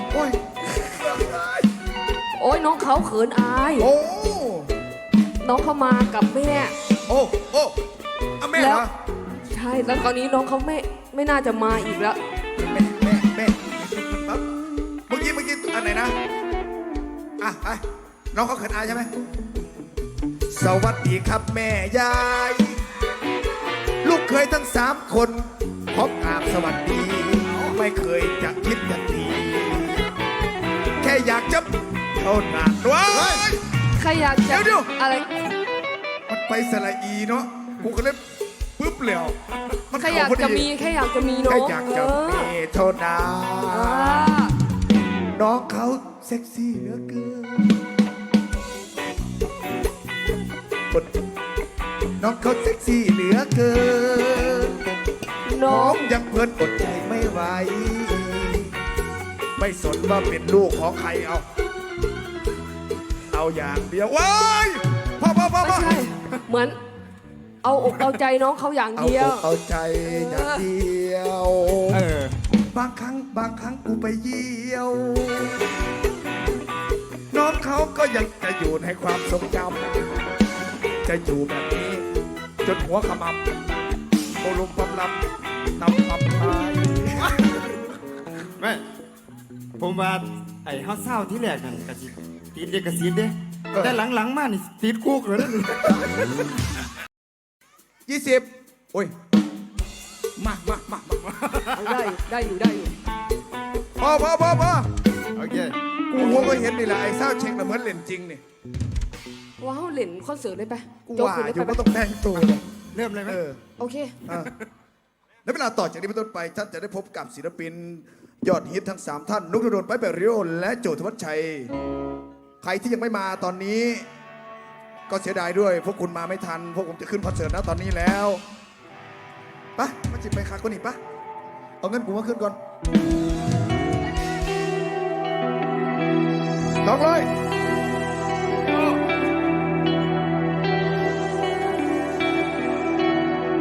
โอ้ยโอ้ยน้องเขาเขินอาย โอ้น้องเขามากับแม่ โอ้โอ้อแม่เหแล้รวอใช่แล้วคราวนี้น้องเขาไม่ไม่น่าจะมาอีกแล้วแม่แม่แม่ปั๊บเมื่อกี้เมื่อกี้อันไหนนะอะไปน้องเขาเขินอายใช่ไหมสวัสดีครับแม่ยาย ลูกเคยทั้งสามคนขอกราบสวัสดี ไม่เคยจะคิดจะดีแค่อยากจะเท่านั้นว้ายใครอยากจะเดี๋ยวเดี๋ยวอะไรมันไปสระอีเนาะกูก็เลยปึ๊บเหลียวมันใครอยากเข้พจะดีมีแค่อยากจะมีน้แค่องอยากจะเออมีเท่านั้นอ่าน้องเขาเซ็กซี่เหลือเกินกดน้องเขาเซ็กซี่เหลือเกิน น้น้อองงยังเพลินอดใจไม่ไหว ไม่สนว่าเป็นลูกของใครเอา เอาอย่างเดียวว้ายพ่อพ่อพ่อไม่พ่อใช่เหมือน เอาอกเอาใจน้องเขาอย่างเอาเดียอวกเอาใจอย่างเดียว เออบางครั้งบางครั้งกูไปเยี่ยว น้องเขาก็ยังจะอยู่ในความทรงจำจะอยู่แบบนี้ จนหัวขมับโอลุมพำลำ นำคำพายแม่ผมว่าไอ้เฮาเศร้าที่แรกนั่นกะสิติดเด็กกสิทธิ์เด้แต่หลังๆมานี่ติดคุกเลยนยี่สิบโอ้ย มามามามาได้อยู่ได้อยู่ได้อยู่พอพอพอพอโอเคกูหัวก็เห็นนี่แหละไอ้เศร้าเช็คน่ะเหมือนเล่นจริงนี่ว้าวเล่นคอนเสิร์ตเลยไปกูโจ๊กว่าดอยู่ก็ต้องแต่งตัวเลยเริ่มเลยไหมโอเค อะและเวลาต่อจากนี้เป็นต้นไป ท่านจะได้พบกับศิลปิน ยอดฮิตทั้ง 3 ท่าน นุกธนดลไปเปริโอและโจทวัชชัย ใครที่ยังไม่มาตอนนี้ ก็เสียดายด้วย พวกคุณมาไม่ทัน พวกผมจะขึ้นคอนเสิร์ตนะตอนนี้แล้วปะมาจิบไปคักก่อนอีกปะเอาเงินกูมาขึ้นก่อนน้องเลย